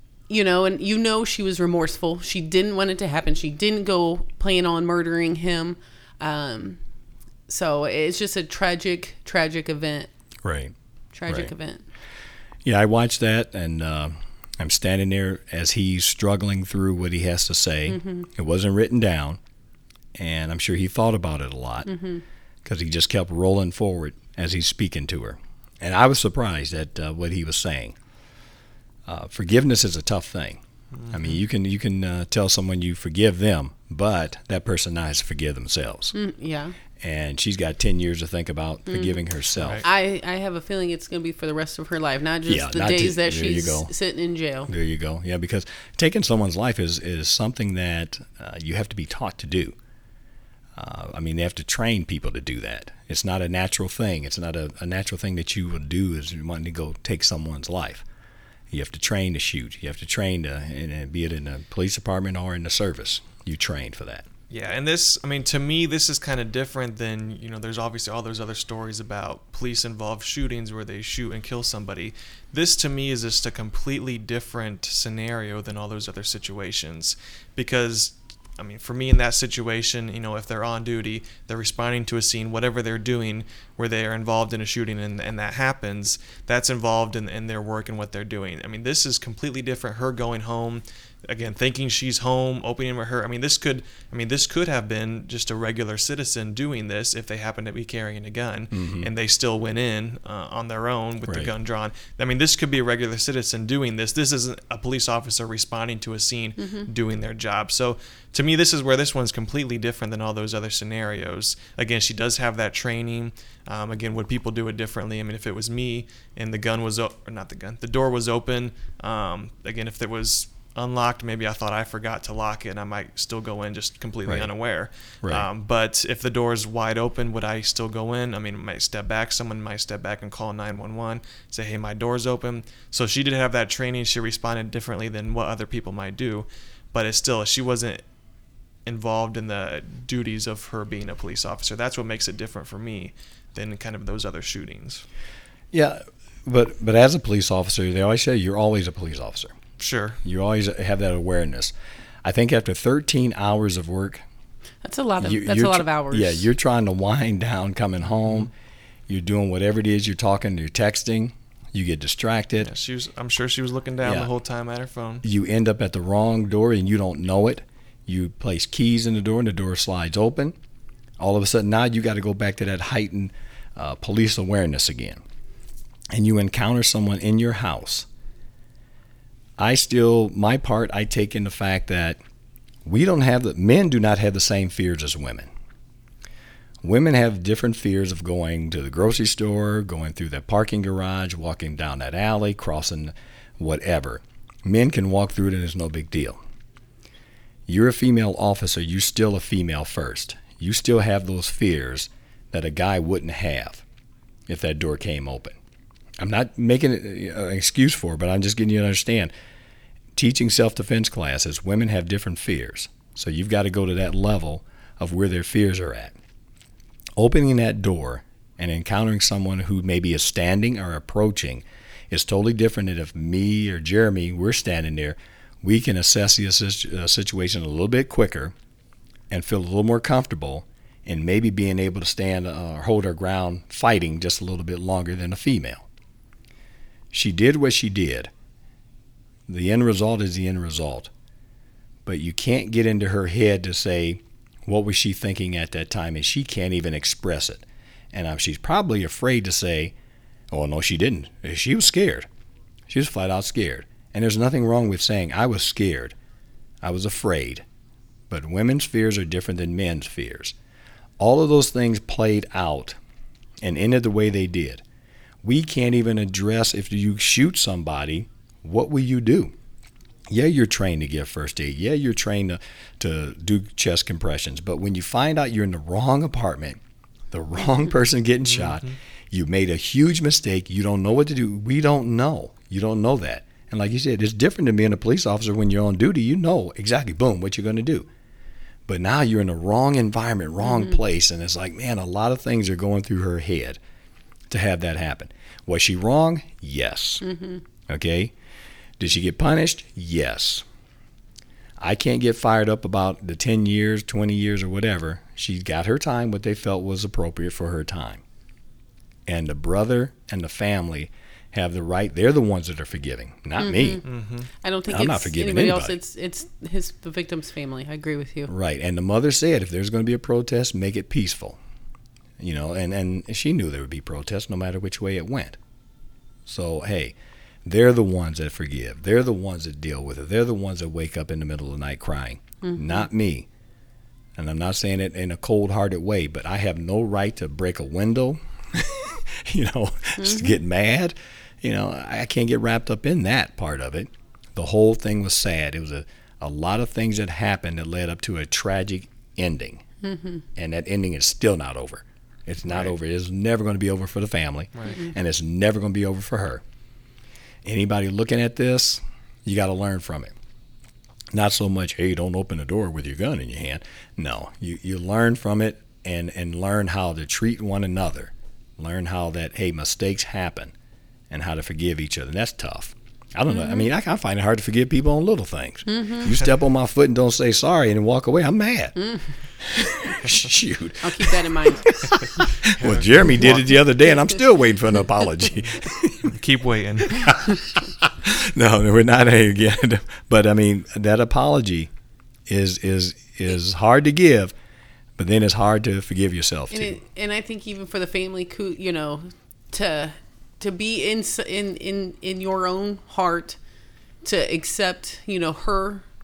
you know, and you know she was remorseful. She didn't want it to happen. She didn't go plan on murdering him. Um, so it's just a tragic, tragic event. Right. tragic Right. event. Yeah, I watched that, and uh, I'm standing there as he's struggling through what he has to say. It wasn't written down, and I'm sure he thought about it a lot because he just kept rolling forward as he's speaking to her. And I was surprised at uh, what he was saying. Uh, forgiveness is a tough thing. I mean, you can you can uh, tell someone you forgive them, but that person now has to forgive themselves. Mm, yeah. And she's got ten years to think about forgiving herself. Right. I, I have a feeling it's going to be for the rest of her life, not just Yeah, the not days to- that there you she's go. sitting in jail. There you go. Yeah, because taking someone's life is is something that uh, you have to be taught to do. Uh, I mean, they have to train people to do that. It's not a natural thing. It's not a, a natural thing that you would do is you want to go take someone's life. You have to train to shoot. You have to train to, and, be it in the police department or in the service. You train for that. Yeah, and this, I mean, to me, this is kind of different than, you know, there's obviously all those other stories about police involved shootings where they shoot and kill somebody. This, to me, is just a completely different scenario than all those other situations. Because, I mean, for me in that situation, you know, if they're on duty, they're responding to a scene, whatever they're doing, where they are involved in a shooting and, and that happens, that's involved in, in their work and what they're doing. I mean, this is completely different. Her going home, again thinking she's home opening with her. I mean this could i mean this could have been just a regular citizen doing this if they happened to be carrying a gun and they still went in uh, on their own with the gun drawn. I mean this could be a regular citizen doing this. This isn't a police officer responding to a scene doing their job. So to me this is where this one's completely different than all those other scenarios. Again she does have that training. Um, again would people do it differently? I mean if it was me and the gun was o- or not the gun the door was open um, again if there was unlocked. Maybe I thought I forgot to lock it, and I might still go in just completely Right. unaware. Right. Um, but if the door is wide open, would I still go in? I mean, I might step back. Someone might step back and call 911, say, "Hey, my door's open." So she did have that training. She responded differently than what other people might do, but it's still she wasn't involved in the duties of her being a police officer. That's what makes it different for me than kind of those other shootings. Yeah, but but as a police officer, they always say you're always a police officer. Sure. You always have that awareness. I think after 13 hours of work, That's a lot of you- that's a lot of hours. Yeah, you're trying to wind down coming home. You're doing whatever it is you're talking, you're texting. You get distracted. Yeah, she was. I'm sure she was looking down Yeah. the whole time at her phone. You end up at the wrong door and you don't know it. You place keys in the door and the door slides open. All of a sudden, now you got to go back to that heightened uh, police awareness again. And you encounter someone in your house. I still, my part, I take in the fact that we don't have the men do not have the same fears as women. Women have different fears of going to the grocery store, going through that parking garage, walking down that alley, crossing whatever. Men can walk through it and it's no big deal. You're a female officer, you're still a female first. You still have those fears that a guy wouldn't have if that door came open. I'm not making uh, an excuse for it, but I'm just getting you to understand. Teaching self defense classes, women have different fears. So you've got to go to that level of where their fears are at. Opening that door and encountering someone who maybe is standing or approaching is totally different than if me or Jeremy, we're standing there. We can assess the uh, situation a little bit quicker and feel a little more comfortable and maybe being able to stand uh, or hold our ground fighting just a little bit longer than a female. She did what she did. The end result is the end result. But you can't get into her head to say, what was she thinking at that time? And she can't even express it. And she's probably afraid to say, oh, no, she didn't. She was scared. She was flat out scared. And there's nothing wrong with saying, I was scared. I was afraid. But women's fears are different than men's fears. All of those things played out and ended the way they did. We can't even address if you shoot somebody, what will you do? Yeah, you're trained to give first aid. Yeah, you're trained to, to do chest compressions. But when you find out you're in the wrong apartment, the wrong person getting mm-hmm. shot, you made a huge mistake, you don't know what to do. We don't know. You don't know that. And like you said, it's different than being a police officer when you're on duty. You know exactly, boom, what you're going to do. But now you're in the wrong environment, wrong mm-hmm. place. And it's like, man, a lot of things are going through her head to have that happen. Was she wrong? Yes. Mm-hmm. Okay. Did she get punished? Yes. I can't get fired up about the 10 years, 20 years, or whatever. She got her time, what they felt was appropriate for her time. and the brother and the family have the right. They're the ones that are forgiving, not me. Mm-hmm. Mm-hmm. I don't think I'm not forgiving anybody else. anybody. It's it's his the victim's family. I agree with you. Right. And the mother said, if there's going to be a protest, make it peaceful. You know, and, and she knew there would be protests no matter which way it went. So, hey, they're the ones that forgive. They're the ones that deal with it. They're the ones that wake up in the middle of the night crying, mm-hmm. not me. And I'm not saying it in a cold hearted way, but I have no right to break a window, you know, just mm-hmm. get mad. You know, I can't get wrapped up in that part of it. The whole thing was sad. It was a, a lot of things that happened that led up to a tragic ending. Mm-hmm. And that ending is still not over. It's not Right. over. It's never going to be over for the family. Right. Mm-hmm. And it's never going to be over for her. Anybody looking at this, you got to learn from it. Not so much, hey, don't open the door with your gun in your hand. No, you, you learn from it and, and learn how to treat one another. Learn how that, hey, mistakes happen and how to forgive each other. And that's tough. I don't know. I mean, mm-hmm. I, I find it hard to forgive people on little things. Mm-hmm. You step on my foot and don't say sorry and then walk away, I'm mad. Mm. Shoot. I'll keep that in mind. Well, Jeremy did it the other day, and I'm still waiting for an apology. Keep waiting. no, no, we're not again. But I mean, that apology is is is hard to give, but then it's hard to forgive yourself and too. it, and I think even for the family, you know, to to be in in in in your own heart to accept, you know, her